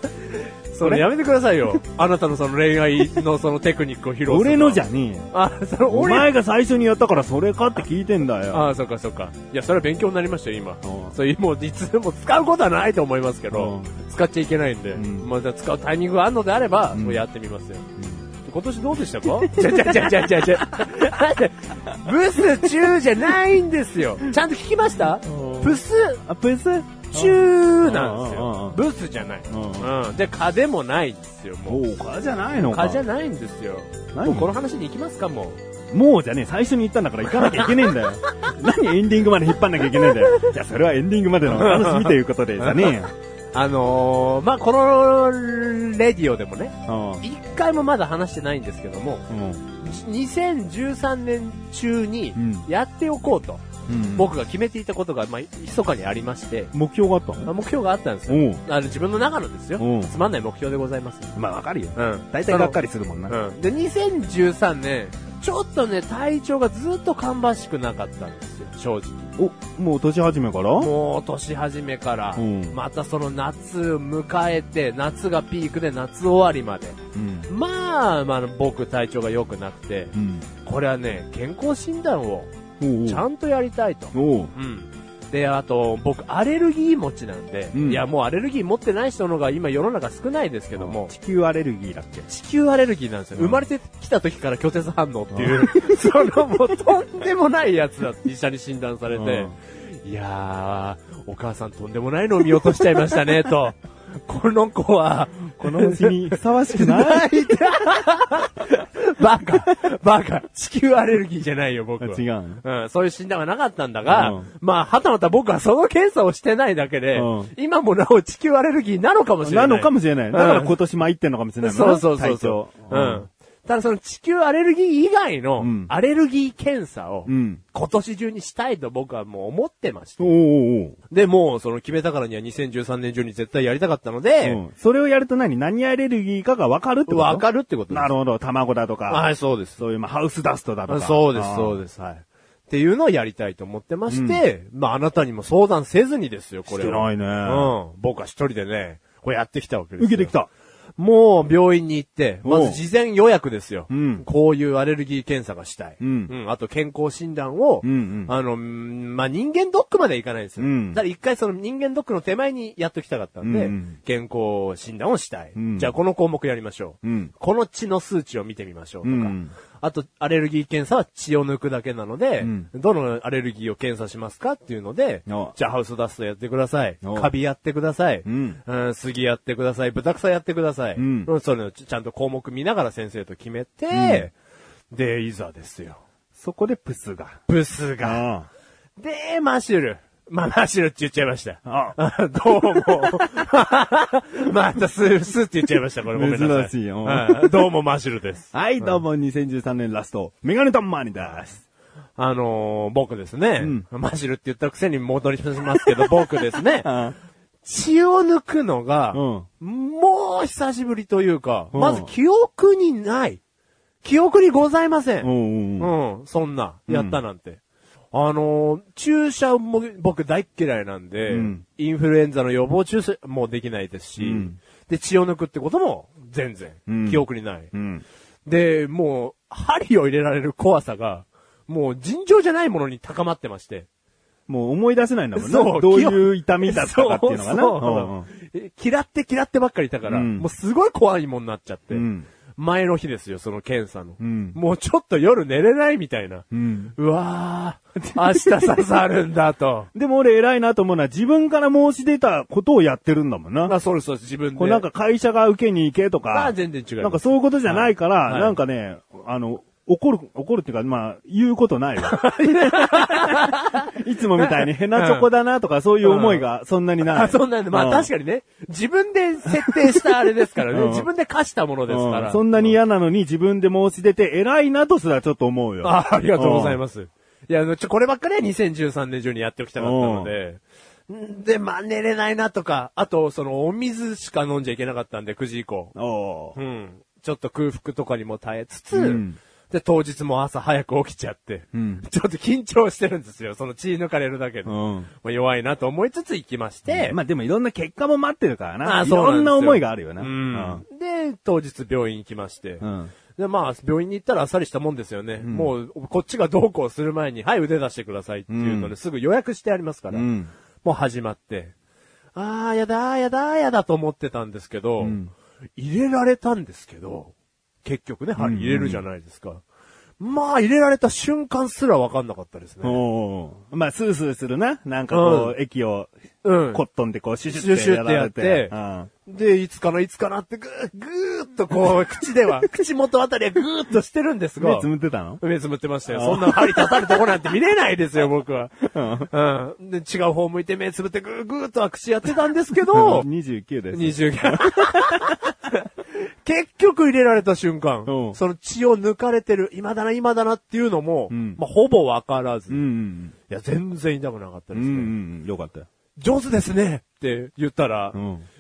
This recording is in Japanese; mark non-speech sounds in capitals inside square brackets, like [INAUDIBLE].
それやめてくださいよ。あなたのその恋愛のそのテクニックを披露する。俺のじゃん。ねえよ。あ、そのお俺。前が最初にやったからそれかって聞いてんだよ。ああ、そっかそっか。いや、それは勉強になりましたよ、今う。んそういう、もう、いつでも使うことはないと思いますけうどん、使っちゃいけないんで、うんまた使うタイミングがあるのであれば、うんもうやってみますよ。今年どうでしたかちゃちゃちゃちゃちゃちゃ。だってブスチューじゃないんですよ。ちゃんと聞きましたうんブスあ、ブスチューなんですうんうんうんうよん。ブスじゃない。んうん。で、蚊でもないんですよ、もう。もう蚊じゃないのか。蚊じゃないんですよ。何もうこの話に行きますか、ももうじゃねえ、最初に言ったんだから行かなきゃいけねえんだよ。何エンディングまで引っ張んなきゃいけねえんだよ。じゃあそれはエンディングまでのお楽しみということで、じゃねえよ。う。あのー、まあ、この、レディオでもね、一回もまだ話してないんですけども、うん。 2013年中にうんやっておこうと、うん。僕が決めていたことが、まあ、密かにありまして、目標があったまあの目標があったんですうよ。ん。あの自分の中のですようん。つまんない目標でございます。まあわかるよ。うん大体がっかりするもんな。うん。で、2013年、ちょっとね、体調がずっと芳しくなかったんですよ、正直。お、もう年始めからもう年始めから、うんまたその夏迎えて、夏がピークで夏終わりまで。うん。まあ、まあ、僕体調が良くなくて、うん。これはね、健康診断をおうちゃんとやりたいと。おう。おう。うん。で、あと、僕、アレルギー持ちなんで、うんいや、もうアレルギー持ってない人の方が今世の中少ないですけども、地球アレルギーだっけ地球アレルギーなんですよ。うん生まれてきた時から拒絶反応っていう、 [LAUGHS] そのもうとんでもないやつだって医者に診断されて、いやー、お母さんとんでもないのを見落としちゃいましたね、と。この子は、この星にふさわしくない。泣いたバカ、バカ、地球アレルギーじゃないよ、僕は。違う。うん、そういう診断がなかったんだが、うんまあ、はたまた僕はその検査をしてないだけで、うん今もなお地球アレルギーなのかもしれな。ないのかももしれない。だから今年参ってんのかもしれないもんそなうそうそうそう。う体調ん。ただその地球アレルギー以外のうんアレルギー検査をうん。今年中にしたいと僕はもう思ってましたお。ーおーで、もうその決めたからには2013年中に絶対やりたかったのおー、で、うん。それをやると何何アレルギーかがわかるってことわかる。るってことです。なるほど。卵だとか。はい、そうです。そういう、まあ、ハウスダストだとか。そうです、そうでです、はい。っていうのをやりたいと思ってまして、まああなたにも相談せずにですよ、これを。してないねうん。僕は一人でね、これやってきたわけですよ。受けてきた。もう病院に行って、おうまず事前予約ですよ。うんこういうアレルギー検査がしたい。うんあと健康診断を、うんうんあの、うんまあ、人間ドックまで行かないですよ。うんだから一回その人間ドックの手前にやっときたかったんで、うんうん健康診断をしたい、うんじゃあこの項目やりましょう。うんこの血の数値を見てみましょうとか。うんあと、アレルギー検査は血を抜くだけなので、うんどのアレルギーを検査しますかっていうので、おじゃあハウスダストやってくださいお。カビやってください。うんうん、杉やってください、豚草やってください。うんうん、それをちちゃんと項目見ながら先生と決めて、で、いざですよ。そこでプスが。ブスが。あで、マシュル。まあ、マシュルって言っちゃいました。あ。あどうも。またス、スって言っちゃいました、これごめんなさい。珍しいようんどうもマシュルです。はい、どうも、2013年ラスト、メガネタンマーニです。あのー僕ですね、んマシュルって言ったくせに戻りしますけど、僕ですね。あ血を抜くのが、うもう久しぶりというか、うんまず記憶にない。記憶にございませ。うんんうん。うん、そんな、やったなんて。あのー注射も僕大っ嫌いなんで、うんインフルエンザの予防注射もできないですし、うんで、血を抜くってことも全然、うん記憶にない。うん。で、もう、針を入れられる怖さが、もう尋常じゃないものに高まってまして。もう思い出せないんだもんそね。うどういう痛みだったかっていうのがな。そうそううんうんえ嫌って嫌ってばっかりいたから、うんもうすごい怖いもんなっちゃって、うん前の日ですよ、その検査の、うんもうちょっと夜寝れないみたいな。ううんわー、明日刺さるんだと。 [LAUGHS] でも俺偉いなと思うのは自分から申し出たことをやってるんだもんな。あ、そうです、そうです、自分で。これなんか会社が受けに行けとまかあ、、全然違う。なんかそういうことじゃないから、はいなんかね、あの、怒る、怒るっていうか、まあ、言うことないわ。 [LAUGHS] いつもみたいにヘナチョコだなとか、そういう思いがそんなにない。あそんなんで、まあ確かかにね、自分で設定したあれですからね、うん自分で課したものですから。そんなに嫌なのに自分で申し出て偉いなとすらちょっと思うよ。あありがとうございす。ます。いや、あのちょ、こればっかりは2013年中にやっておきたかったので。んで、まあ、寝れないなとか、あと、その、お水しか飲んじゃいけなかったんで、9時以降。おううん。ちょっと空腹とかにも耐えつつ、うんで、当日も朝早く起きちゃって、うんちょっと緊張してるんですよ。その血抜かれるだけで。うんまあ弱いなと思いつつ行きまして、まあでもいろんな結果も待ってるからな。あいそうろなんですよんな思いがあるよな。うん。で、当日病院行きまして、うんで、まあ、病院に行ったらあっさりしたもんですよね。もう、こっちがどうこうする前に、はい、腕出してくださいっていうので、うすぐ予約してありますから、うんもう始まって、あー、やだー、やだー、やだと思ってたんですけど、ん入れられたんですけど、結局ね、針入れるじゃないですか。まあ、入れられた瞬間すらわかんなかったですおうね。おうまあ、スースーするな。なんかこう、液を、うんコットンでこう、シュシュシュシュっっててやらやっれてて。うんで、いつかな、いつかなって、ぐー、ぐーっと [LAUGHS] こう、口では、口元あたりはぐーっとしてるんですが、目つむってたの目つぶってましたよ。そんな針刺さるとこなんて見れないですよ、僕は。うん。で、違う方向いて目つぶってぐーぐーっと握手やってたんですけ [LAUGHS] ど、 ?29 です。 20 [LAUGHS] 結局入れられた瞬間う、んその血を抜かれてる、今だな、今だなっていうのも、んまあ、ほぼわからず、うんいうんや、全然痛くなかったうん。ですうね。んうん。よかったよ。上手ですねって言ったら、ん。